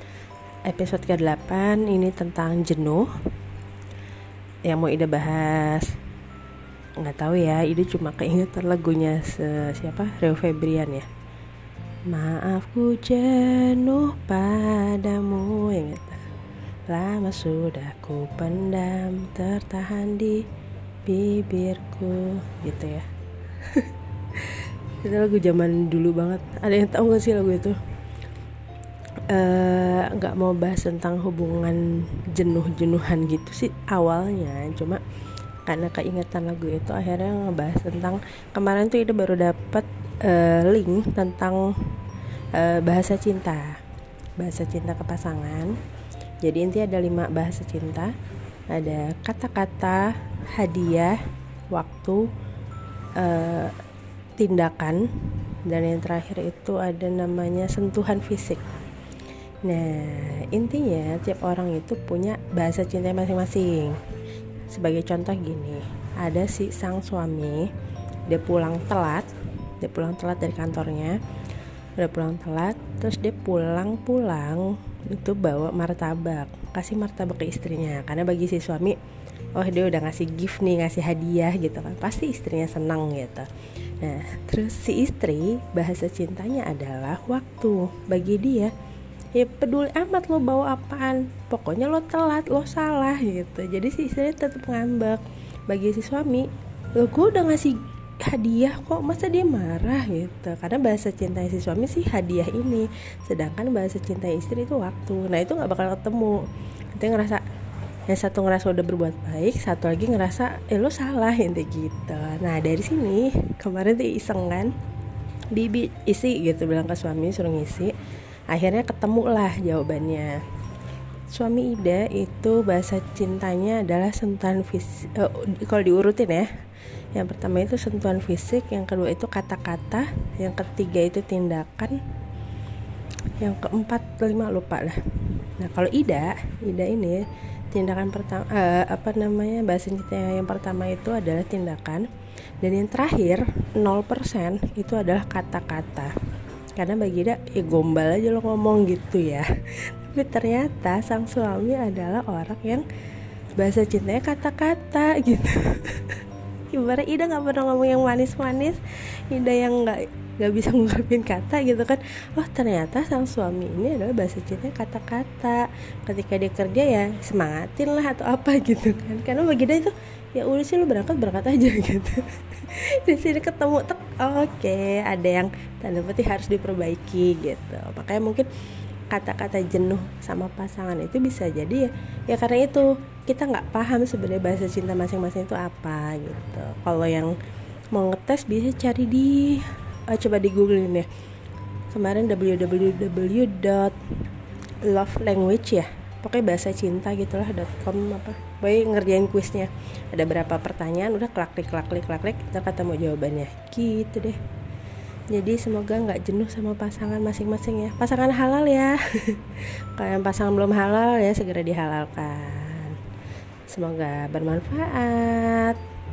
Episode ke-8 ini tentang jenuh. Yang mau Ida bahas Nggak tahu ya, Ida cuma keingetan lagunya siapa? Rio Febrian ya? Maafku jenuh padamu Yang Lama sudah ku pendam tertahan di bibirku gitu ya itu lagu zaman dulu banget. Ada yang tahu gak sih lagu itu? Eh, nggak uh, mau bahas tentang hubungan jenuh-jenuhan gitu sih awalnya. Cuma karena keingetan lagu itu akhirnya ngebahas tentang kemarin tuh itu baru dapat uh, link tentang uh, bahasa cinta. Bahasa cinta ke pasangan. Jadi intinya ada lima bahasa cinta. Ada kata-kata hadiah waktu uh, tindakan dan yang terakhir itu ada namanya sentuhan fisik. Nah, intinya tiap orang itu punya bahasa cinta masing-masing. Sebagai contoh gini, ada si sang suami, dia pulang telat, dia pulang telat dari kantornya, udah pulang telat, terus dia pulang-pulang itu bawa martabak, kasih martabak ke istrinya, karena bagi si suami oh dia udah ngasih gift nih ngasih hadiah gitu kan. Pasti istrinya senang gitu. Nah terus si istri bahasa cintanya adalah waktu. Bagi dia ya peduli amat lo bawa apaan. Pokoknya lo telat lo salah gitu. Jadi si istri tetap ngambek. Bagi si suami lo gue udah ngasih hadiah kok masa dia marah gitu? Karena bahasa cinta si suami sih hadiah ini. Sedangkan bahasa cinta istri itu waktu. Nah itu nggak bakal ketemu. Kita ngerasa yang satu ngerasa udah berbuat baik satu lagi ngerasa eh lo salah inti gitu. Nah dari sini kemarin tuh iseng kan? Bibi isi gitu bilang ke suami suruh ngisi. Akhirnya ketemu lah jawabannya. Suami Ida itu bahasa cintanya adalah sentuhan fisik uh, kalau diurutin ya yang pertama itu sentuhan fisik yang kedua itu kata-kata yang ketiga itu tindakan yang keempat lima lupa lah. Nah kalau Ida Ida ini tindakan pertama uh, apa namanya bahasa cinta yang pertama itu adalah tindakan. Dan yang terakhir 0% itu adalah kata-kata. Karena bagi dia ya gombal aja lo ngomong gitu ya. Tapi ternyata sang suami adalah orang yang bahasa cintanya kata-kata gitu gimana Ida nggak pernah ngomong yang manis-manis. Ida yang nggak nggak bisa ngungkapin kata gitu kan. Oh ternyata sang suami ini adalah bahasa cinta kata-kata. Ketika dia kerja ya semangatin lah atau apa gitu kan. Karena bagi dia itu ya udah sih lu berangkat berangkat aja gitu. Di sini ketemu oke okay, ada yang tanda petik harus diperbaiki gitu. Makanya mungkin kata-kata jenuh sama pasangan itu bisa jadi ya ya karena itu kita nggak paham sebenarnya bahasa cinta masing-masing itu apa gitu. Kalau yang mau ngetes bisa cari di uh, coba di googlein ya. Kemarin www.lovelanguage ya pokoknya bahasa cinta gitulah .com apa. Baik ngerjain kuisnya. Ada berapa pertanyaan udah klik klik klak klik kita ketemu jawabannya. Gitu deh jadi semoga nggak jenuh sama pasangan masing-masing ya. Pasangan halal ya. Kalau yang pasangan belum halal ya segera dihalalkan. Semoga bermanfaat.